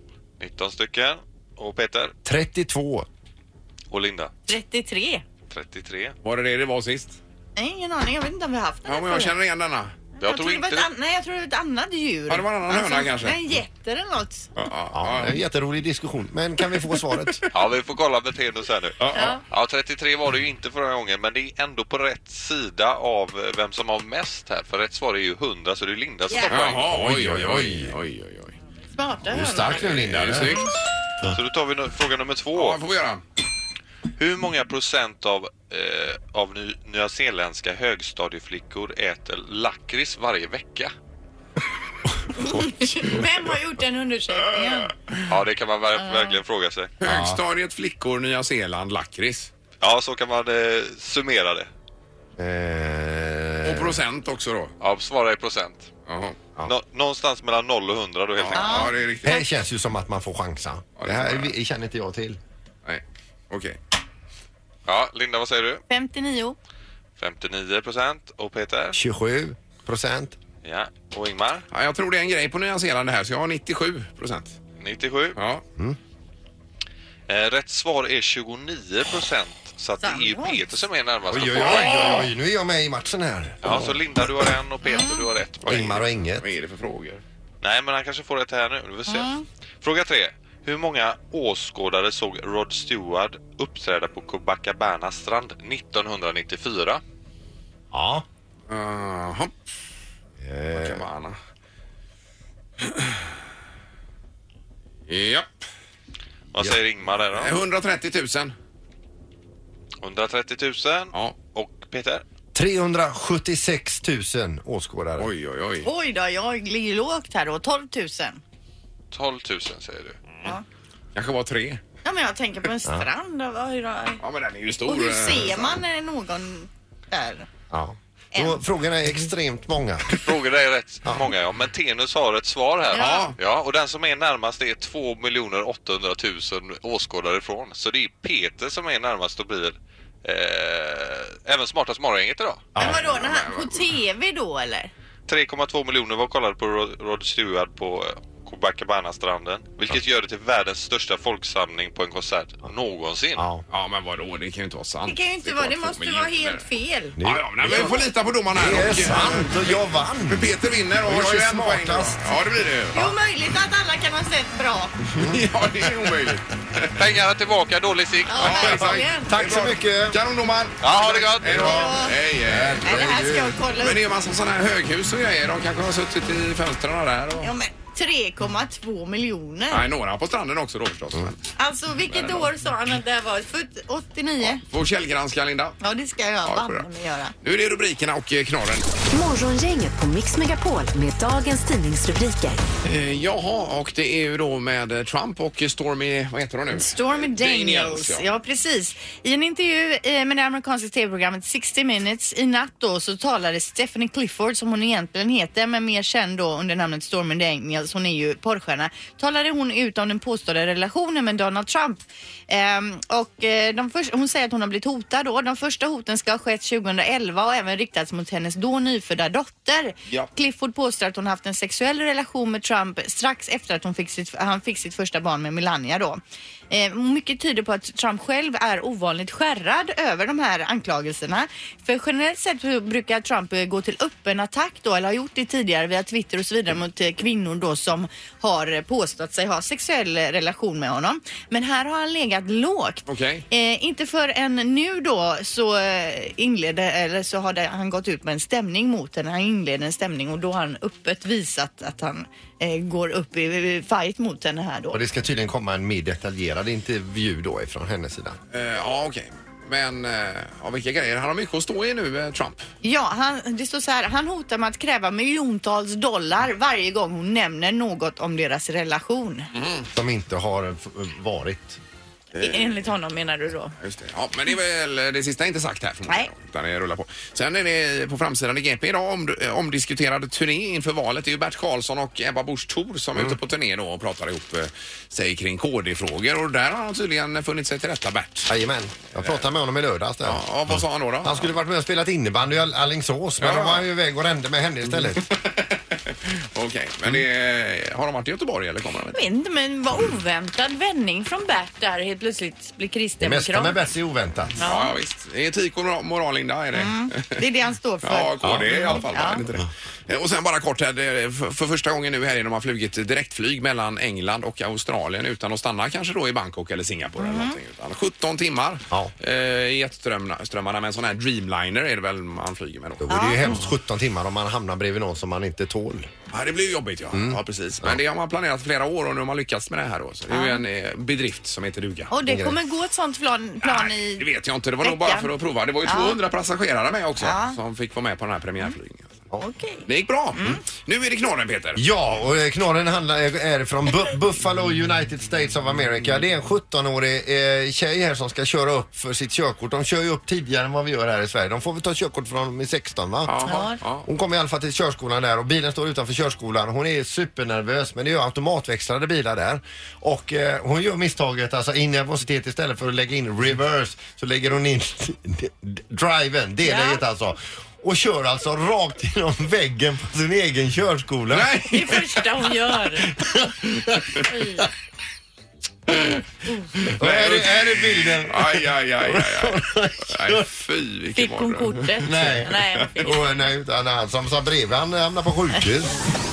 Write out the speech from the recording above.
19 stycken. Och Peter? 32. Och Linda? 33. 33. Var det det det var sist? Nej, ingen aning. Jag vet inte om vi har haft den Ja, här men jag frågan. känner igen denna. Jag tror det var inte... ett an- Nej, jag tror det var ett annat djur. Ja, Alltså, det var en annan höna kanske. En jätter eller något. Ja, ja, Ja, det är ja. en jätterolig diskussion. Men kan vi få svaret? Ja, vi får kolla beteendet här nu. Ja. Ja, 33 var det ju inte förra gången, men det är ändå på rätt sida av vem som har mest här. För rätt svar är ju 100, så det är Linda som tar Yeah. poäng. Jaha, oj, oj, oj, oj, oj, oj. Smarta Du är hönan. stark nu Linda. Ja, det är snyggt. Så då tar vi nu- fråga nummer Ja, två. vad får vi göra? Hur många procent av, eh, av ny, nyzeeländska högstadieflickor äter lakrits varje vecka? Vem har gjort den undersökningen? Ja, det kan man ver- verkligen fråga sig. Högstadiet, flickor, Nya Zeeland, lakrits. Ja, så kan man eh, summera det. Och Eh, procent också då. Ja, svara i procent. Jaha. Nå- någonstans mellan 0 och 100 då helt enkelt. Ja, det är det riktigt. här känns ju som att man får chansa. Det här vi- känner inte jag till. Nej, okej. Ja, Linda, vad säger du? 59. 59 procent. Och Peter? 27 procent. Ja. Och Ingmar? Ja, jag Mm. tror det är en grej på Nya Zeeland det här, så jag har 97 procent. 97. Ja. Eh, Rätt svar är 29 procent. Så att det är ju Sandholt. Peter som är närmast. Oj, oj, oj, oj, oj, nu är jag med i matchen här. Ja, så Linda du har en och Peter du har ett. Och Ingmar och Inget. Vad är det för frågor? Nej, men han kanske får ett här nu. Vi får se. Fråga tre. Hur många åskådare såg Rod Stewart uppträda på Copacabana strand 1994? Ja. Jaha, Eh, Cabana. Japp. Vad säger Ingmar där då? 130 000. 130 000. Ja. Och Peter? 376 000 åskådare. Oj, oj, oj. Oj då, jag ligger lågt här då. 12 000. 12 000 säger du. Kanske var tre. Ja, men jag tänker på en strand. och vad- hur- Ja, men den är ju stor. Och hur ser eh, man eh, någon där? Ja. Då, frågorna är extremt många. Frågorna är rätt många ja, men Tenus har ett svar här. Ja. ja och den som är närmast är 2 800 000 åskådare ifrån. Så det är Peter som är närmast och blir eh, även smartast morgongänget idag. Men vadå, när han, på TV då eller? 3,2 miljoner var kollade på Rod Rod Stewart på eh, Copacabana-stranden. Vilket gör det till världens största folksamling på en konsert någonsin. Ja. Ja, men vadå? Det kan ju inte vara sant. Det kan ju inte vara, det måste vara helt fel. Ja, ja, nej, men vi får lita på domaren här. Det är Och, eh, sant och jag vann. Peter vinner och Och jag har är 21 poäng. då. smartast. Ja, det blir det ju. Det är omöjligt att alla kan ha sett bra. Ja, det är omöjligt. Pengarna tillbaka, dålig sikt. Ja, verkligen. exakt. Tack så mycket. Kanon domaren! Ja, ha det gott. Hej då! Hej, hej. Nej, alltså- det här ska jag kolla Men det upp. är massa sådana här höghus och grejer. De kanske har suttit i fönstren där. Och... Ja, men 3,2 miljoner. Nej, några på stranden också då förstås. Alltså vilket år sa han att det här var? Fött- 89? Får källgranska Linda. Ja, det ska jag Ja, det får banne mig göra. Nu är det rubrikerna och eh, knorren. Morgongänget på Mix Megapol med dagens tidningsrubriker. Eh, jaha, och det är ju då med eh, Trump och Stormy, vad heter hon nu? Stormy Daniels, ja. ja. precis. I en intervju eh, med det amerikanska tv-programmet 60 minutes i natt då så talade Stephanie Clifford som hon egentligen heter men mer känd då under namnet Stormy Daniels, hon är ju porrstjärna, talade hon ut om den påstådda relationen med Donald Trump. Ehm, och eh, de först, hon säger att hon har blivit hotad då. De första hoten ska ha skett 2011 och även riktats mot hennes då nyfödda dotter. Ja. Clifford påstår att hon haft en sexuell relation med Trump strax efter att hon fick sitt, han fick sitt första barn med Melania då. Eh, mycket tyder på att Trump själv är ovanligt skärrad över de här anklagelserna. För generellt sett så brukar Trump eh, gå till öppen attack då, eller har gjort det tidigare via Twitter och så vidare mot eh, kvinnor då som har eh, påstått sig ha sexuell eh, relation med honom. Men här har han legat lågt. Okej. Eh, inte förrän nu då så eh, inledde, eller så har det, han gått ut med en stämning mot henne. Han inledde en stämning och då har han öppet visat att han eh, går upp i, i fight mot henne här då. Och det ska tydligen komma en mer detaljerad intervju då ifrån hennes sida. Eh, ja, okej. Men eh, ja, vilka grejer. Han har mycket att stå i nu, eh, Trump. Ja, han, det står så här. Han hotar med att kräva miljontals dollar varje gång hon nämner något om deras relation. Mm. Som inte har f- varit. E- Enligt honom menar du då? Just det. Ja, men det är väl eh, det sista är inte sagt här förmodligen. Nej. Utan det rullar på. Sen är det på framsidan i GP idag om, eh, omdiskuterad turné inför valet. Det är ju Bert Karlsson och Ebba Busch Thor som är ute på turné då och pratar ihop eh, sig kring KD-frågor och där har han tydligen funnit sig till rätta, Bert. Jajamän. Jag pratade med honom i lördags där. Ja, ja, vad sa han då? då? Han skulle varit med och spelat innebandy i All- Alingsås men Ja. då var han ju iväg och rände med henne istället. Okej, men det, eh, har de varit i Göteborg eller kommer de? inte? Jag vet inte, men vad oväntad vändning från Bert där helt plötsligt blir Det mesta med kristdemokrat. Betsy är oväntat. Ja, ja visst. Etik och mora- moral, Linda, är det. Det är det han står för. Ja, KD i alla fall. va? Ja. Är det inte det? Eh, Och sen bara kort här, det är för för första gången nu här har man flugit direktflyg mellan England och Australien utan att stanna kanske då i Bangkok eller Singapore eller Mhm. någonting. Utan 17 timmar Ja. eh, i jetströmmarna med en sån här Dreamliner är det väl man flyger med då. Då är det ju hemskt 17 timmar om man hamnar bredvid någon som man inte tål. Ja, det blir ju jobbigt ja. Mm. Ja, precis. Men det har man planerat flera år och nu har man lyckats med det här då. Så det är ju en eh, bedrift som heter duga. Och det kommer gå ett sånt plan, plan Nej, Det i... vet jag inte. Det var nog bara veckan. för att prova. Det var ju 200 passagerare med också som fick vara med på den här premiärflygningen. Okej. Mm. Det gick bra. Nu är det knorren Peter. Ja, och eh, knorren handlar, är från Bu- Buffalo United States of America. Det är en 17-årig eh, tjej här som ska köra upp för sitt körkort. De kör ju upp tidigare än vad vi gör här i Sverige. De får väl ta körkort från de är 16 va? Jaha, ja. Hon kommer i alla fall till körskolan där och bilen står utanför körskolan. Hon är supernervös men det är ju automatväxlade bilar där. Och eh, hon gör misstaget, alltså i nervositet istället för att lägga in reverse så lägger hon in driven, det Ja. läget alltså. Och kör alltså rakt genom väggen på sin egen körskola. Nej! Det första hon gör. Och här, är, här är bilden. Aj, aj, aj, aj, aj. Nej, fy vilken Fick hon mardröm. kortet? Nej. Nej, hon fick Och, eh, nej, utan han som satt bredvid han hamnade på sjukhus.